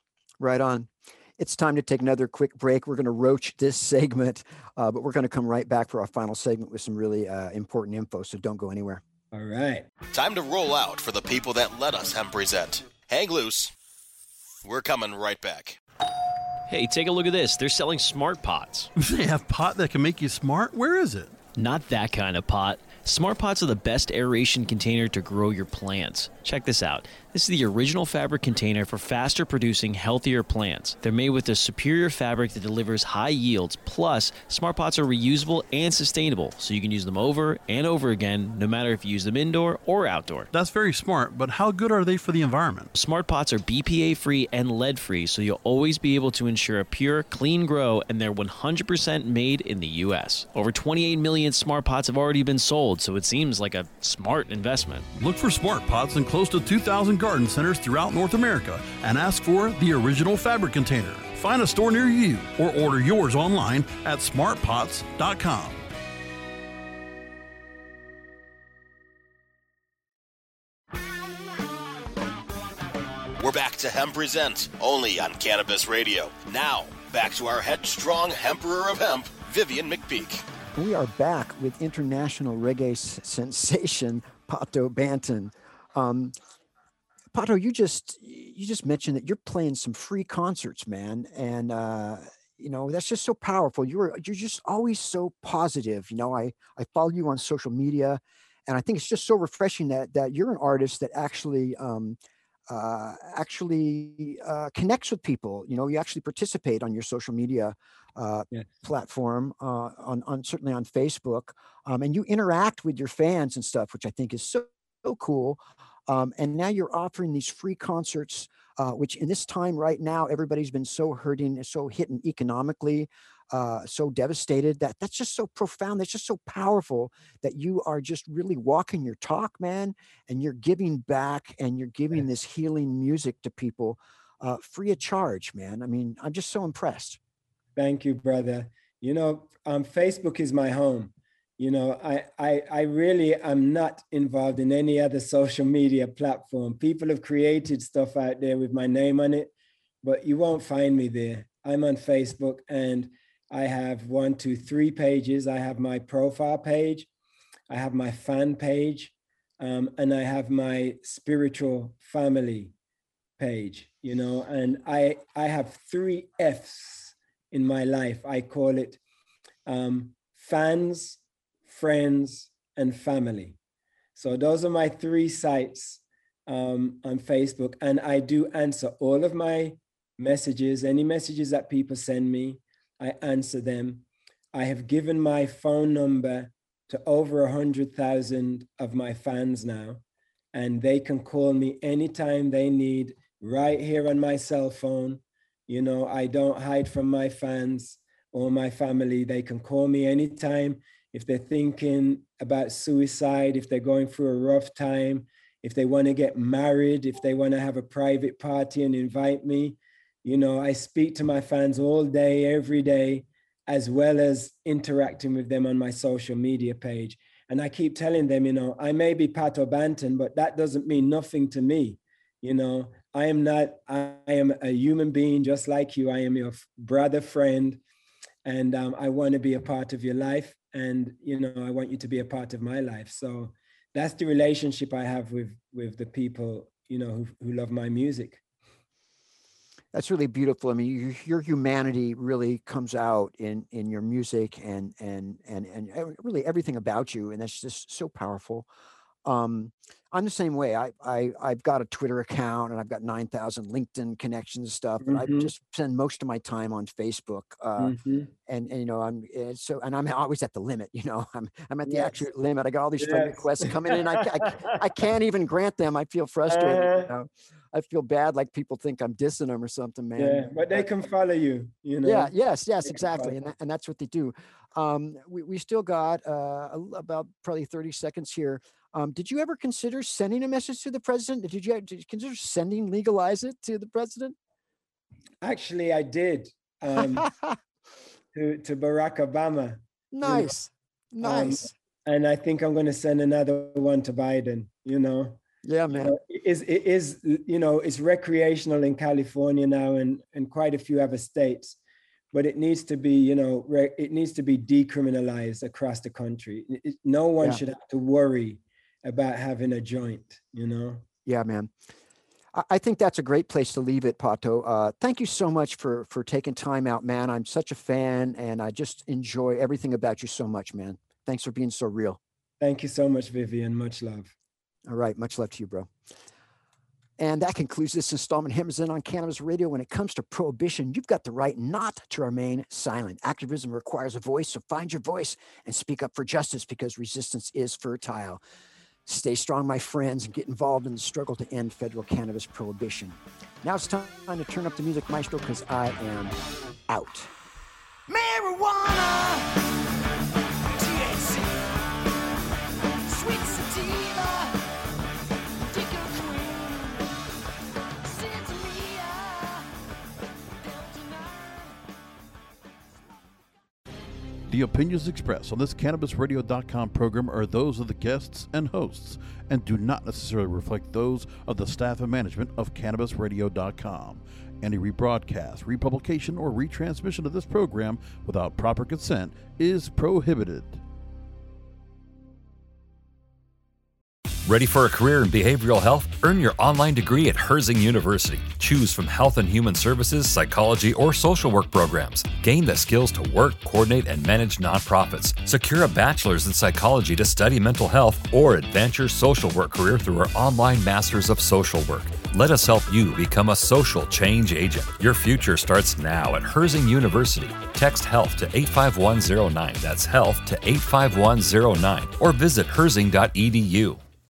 Right on. It's time to take another quick break. We're going to roach this segment, uh, but we're going to come right back for our final segment with some really uh, important info. So don't go anywhere. All right. Time to roll out for the people that let us hemp present. Hang loose. We're coming right back. Hey, take a look at this. They're selling smart pots. They have pot that can make you smart? Where is it? Not that kind of pot. Smart pots are the best aeration container to grow your plants. Check this out. This is the original fabric container for faster producing, healthier plants. They're made with a superior fabric that delivers high yields. Plus, smart pots are reusable and sustainable, so you can use them over and over again, no matter if you use them indoor or outdoor. That's very smart, but how good are they for the environment? Smart pots are BPA free and lead free, so you'll always be able to ensure a pure, clean grow, and they're 100% made in the U.S. Over 28 million smart pots have already been sold, so it seems like a smart investment. Look for smart pots in close to 2,000 garden centers throughout North America and ask for the original fabric container. Find a store near you or order yours online at smartpots.com. We're back to Hemp Present, only on Cannabis Radio. Now, back to our headstrong Emperor of Hemp, Vivian McPeak. We are back with international reggae sensation Pato Banton. Um, Pato, you just you just mentioned that you're playing some free concerts, man, and uh, you know that's just so powerful. You're you're just always so positive. You know, I I follow you on social media, and I think it's just so refreshing that that you're an artist that actually um, uh, actually uh, connects with people. You know, you actually participate on your social media uh, yeah. platform, uh, on on certainly on Facebook, um, and you interact with your fans and stuff, which I think is so so cool. Um, and now you're offering these free concerts, uh, which in this time right now, everybody's been so hurting, so hidden economically, uh, so devastated that that's just so profound. That's just so powerful that you are just really walking your talk, man, and you're giving back and you're giving this healing music to people uh, free of charge, man. I mean, I'm just so impressed. Thank you, brother. You know, um, Facebook is my home you know I, I i really am not involved in any other social media platform. People have created stuff out there with my name on it but you won't find me there. I'm on facebook and i have one two three pages. I have my profile page i have my fan page um, and i have my spiritual family page you know and i i have three f's in my life. I call it um, fans friends, and family. So those are my three sites um, on Facebook. And I do answer all of my messages, any messages that people send me, I answer them. I have given my phone number to over a 100,000 of my fans now, and they can call me anytime they need, right here on my cell phone. You know, I don't hide from my fans or my family. They can call me anytime if they're thinking about suicide, if they're going through a rough time, if they want to get married, if they want to have a private party and invite me. You know, I speak to my fans all day, every day, as well as interacting with them on my social media page. And I keep telling them, you know, I may be Pato Banton, but that doesn't mean nothing to me. You know, I am not, I am a human being just like you. I am your brother, friend, and um, I want to be a part of your life. And, you know, I want you to be a part of my life. So that's the relationship I have with, with the people, you know, who, who love my music that's really beautiful. I mean, your, your, humanity really comes out in in your music and and and and really everything about you, and that's just so powerful. Um, I'm the same way. I, I I've got a Twitter account and I've got nine thousand LinkedIn connections and stuff, but mm-hmm. I just spend most of my time on Facebook. Uh, mm-hmm. and, and you know I'm so and I'm always at the limit. You know I'm I'm at the yes. actual limit. I got all these yes. friend requests coming in, and I, I, I can't even grant them. I feel frustrated. Uh-huh. You know? I feel bad, like people think I'm dissing them or something, man. Yeah, but they can follow you. You know. Yeah. Yes. Yes. Exactly. And and that's what they do. Um, we we still got uh, about probably 30 seconds here. Um, did you ever consider sending a message to the president? Did you, did you consider sending legalize it to the president? Actually, I did um, to to Barack Obama. Nice, you know? nice. Um, and I think I'm going to send another one to Biden. You know. Yeah, man. Know, it is it is you know it's recreational in California now and and quite a few other states, but it needs to be you know re- it needs to be decriminalized across the country. It, no one yeah. should have to worry about having a joint, you know? Yeah, man. I think that's a great place to leave it, Pato. Uh, thank you so much for for taking time out, man. I'm such a fan, and I just enjoy everything about you so much, man. Thanks for being so real. Thank you so much, Vivian. Much love. All right, much love to you, bro. And that concludes this installment of Hemzin on Cannabis Radio. When it comes to prohibition, you've got the right not to remain silent. Activism requires a voice, so find your voice and speak up for justice because resistance is fertile. Stay strong, my friends, and get involved in the struggle to end federal cannabis prohibition. Now it's time to turn up the music, Maestro, because I am out. Marijuana! The opinions expressed on this CannabisRadio.com program are those of the guests and hosts and do not necessarily reflect those of the staff and management of CannabisRadio.com. Any rebroadcast, republication, or retransmission of this program without proper consent is prohibited. Ready for a career in behavioral health? Earn your online degree at Herzing University. Choose from health and human services, psychology, or social work programs. Gain the skills to work, coordinate, and manage nonprofits. Secure a bachelor's in psychology to study mental health or advance your social work career through our online Masters of Social Work. Let us help you become a social change agent. Your future starts now at Herzing University. Text HEALTH to 85109. That's HEALTH to 85109 or visit herzing.edu.